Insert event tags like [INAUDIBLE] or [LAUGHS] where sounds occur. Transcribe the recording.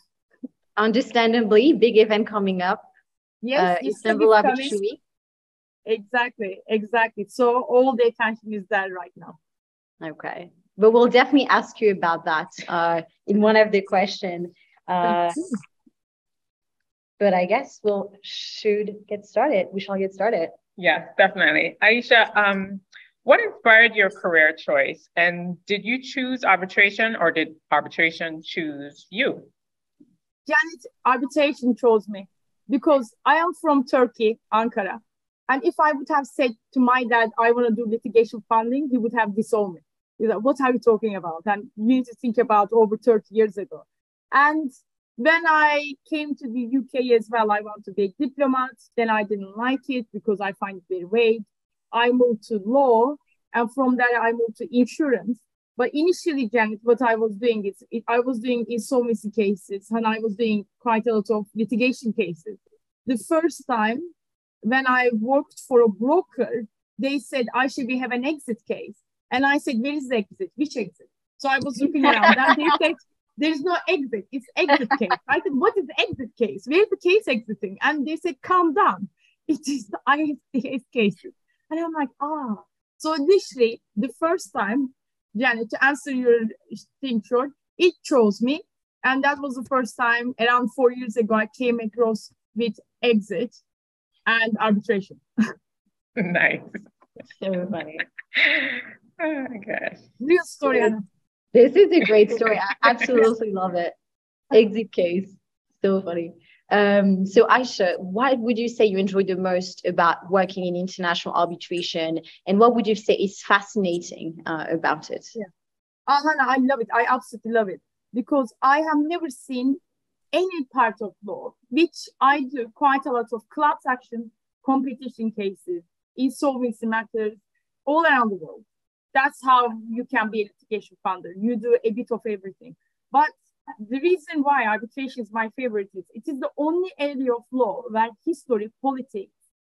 Understandably, big event coming up. Yes, uh, Istanbul Arbitration Week. Exactly, exactly. So all the attention is there right now. Okay but we'll definitely ask you about that uh, in one of the questions. Uh, but I guess we'll should get started. We shall get started. Yes, definitely. Ayse, um, what inspired your career choice? And did you choose arbitration or did arbitration choose you? Janette, arbitration chose me because I am from Turkey, Ankara. And if I would have said to my dad, I want to do litigation funding, he would have disowned me what are you talking about? And you need to think about over 30 years ago. And when I came to the UK as well, I wanted to be a diplomat. Then I didn't like it because I find it very vague. I moved to law, and from there I moved to insurance. But initially, Janette, what I was doing is it, I was doing insolvency cases, and I was doing quite a lot of litigation cases. The first time when I worked for a broker, they said I should be have an exit case. And I said, where is the exit? Which exit? So I was looking around and they said, there is no exit. It's exit case. I said, what is the exit case? Where is the case exiting? And they said, calm down. It is the ISDS cases. And I'm like, ah. So initially, the first time, Janette, to answer your thing short, it chose me. And that was the first time around four years ago I came across with exit and arbitration. [LAUGHS] nice. So funny. Oh my gosh. Real story, Anna. [LAUGHS] This is a great story. I absolutely love it. Exit case. So funny. Um, so Ayse, what would you say you enjoy the most about working in international arbitration, and what would you say is fascinating uh, about it? Yeah, Hana, I love it. I absolutely love it because I have never seen any part of law, which I do quite a lot of class action, competition cases, insolvency matters all around the world that's how you can be a litigation funder. You do a bit of everything. But the reason why arbitration is my favorite is it is the only area of law where history, politics,